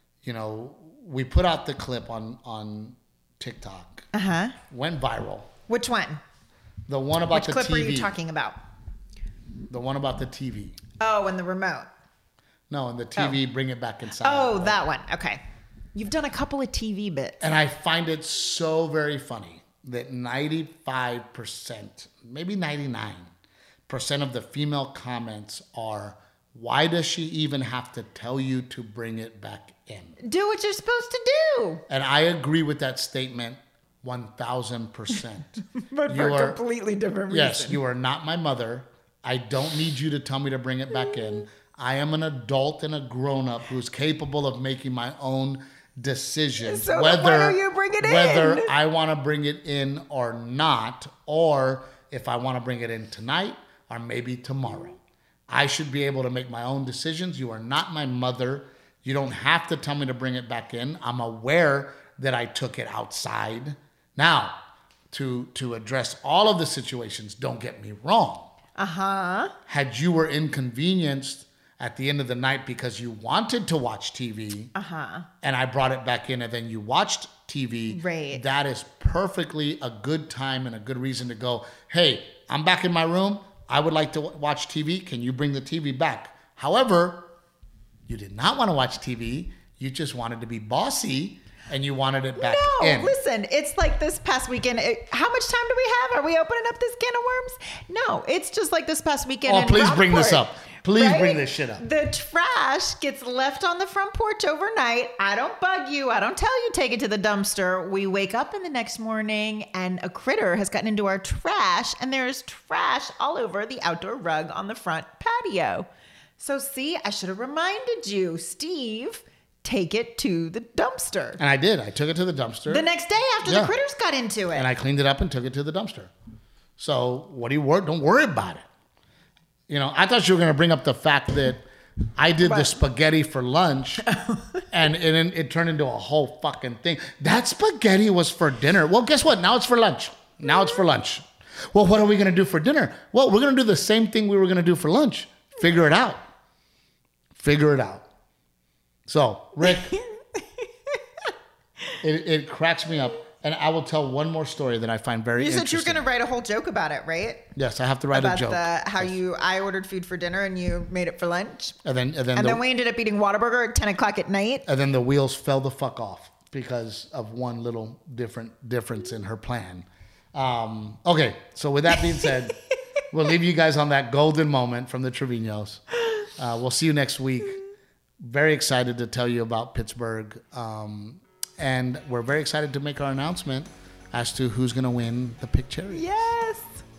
You know, we put out the clip on on TikTok, Uh huh. went viral. Which one? The one about Which the clip TV. were you talking about? The one about the TV. Oh, and the remote. No, and the TV. Bring it back inside. Oh, that one. Okay. You've done a couple of TV bits. And I find it so very funny that 95%, maybe 99% of the female comments are, why does she even have to tell you to bring it back in? Do what you're supposed to do. And I agree with that statement 1000%. But You for are- completely different yes, reasons. you are not my mother. I don't need you to tell me to bring it back in. I am an adult and a grown up who's capable of making my own decisions. So then why don't you bring it in? whether I want to bring it in or not, or if I want to bring it in tonight or maybe tomorrow. I should be able to make my own decisions. You are not my mother. You don't have to tell me to bring it back in. I'm aware that I took it outside. Now, to to address all of the situations, don't get me wrong. Uh-huh. Had you were inconvenienced at the end of the night because you wanted to watch TV, Uh-huh. and I brought it back in, and then you watched TV. Right. That is perfectly a good time and a good reason to go. Hey, I'm back in my room. I would like to w- watch TV. Can you bring the TV back? However, you did not want to watch TV. You just wanted to be bossy, and you wanted it back No, in. listen, it's like this past weekend. It- how much time do we have? Are we opening up this can of worms? No, it's just like this past weekend. oh, in please bring this Rockport, up. Please bring right? this shit up. The trash gets left on the front porch overnight. I don't bug you. I don't tell you take it to the dumpster. We wake up in the next morning and a critter has gotten into our trash and there's trash all over the outdoor rug on the front patio. So see, I should have reminded you, Steve, take it to the dumpster. And I did. I took it to the dumpster. The next day after Yeah. the critters got into it. and I cleaned it up and took it to the dumpster. So what do you worry? Don't worry about it. You know, I thought you were going to bring up the fact that I did the Right. spaghetti for lunch, and it, it, it turned into a whole fucking thing. That spaghetti was for dinner. Well, guess what? Now it's for lunch. Now it's for lunch. Well, what are we going to do for dinner? Well, we're going to do the same thing we were going to do for lunch. Figure it out. Figure it out. So, Rick, it, it cracks me up. And I will tell one more story that I find very you said interesting. you were going to write a whole joke about it, right? Yes, I have to write About a joke. the how you I ordered food for dinner and you made it for lunch. and then, and then, And the, then we ended up eating Whataburger at 10 o'clock at night. and then the wheels fell the fuck off because of one little different difference in her plan. Um, okay, so with that being said, we'll leave you guys on that golden moment from the Trevinos. Uh, we'll see you next week. Very excited to tell you about Pittsburgh, um, and we're very excited to make our announcement as to who's going to win the Pick Cherry. Yes.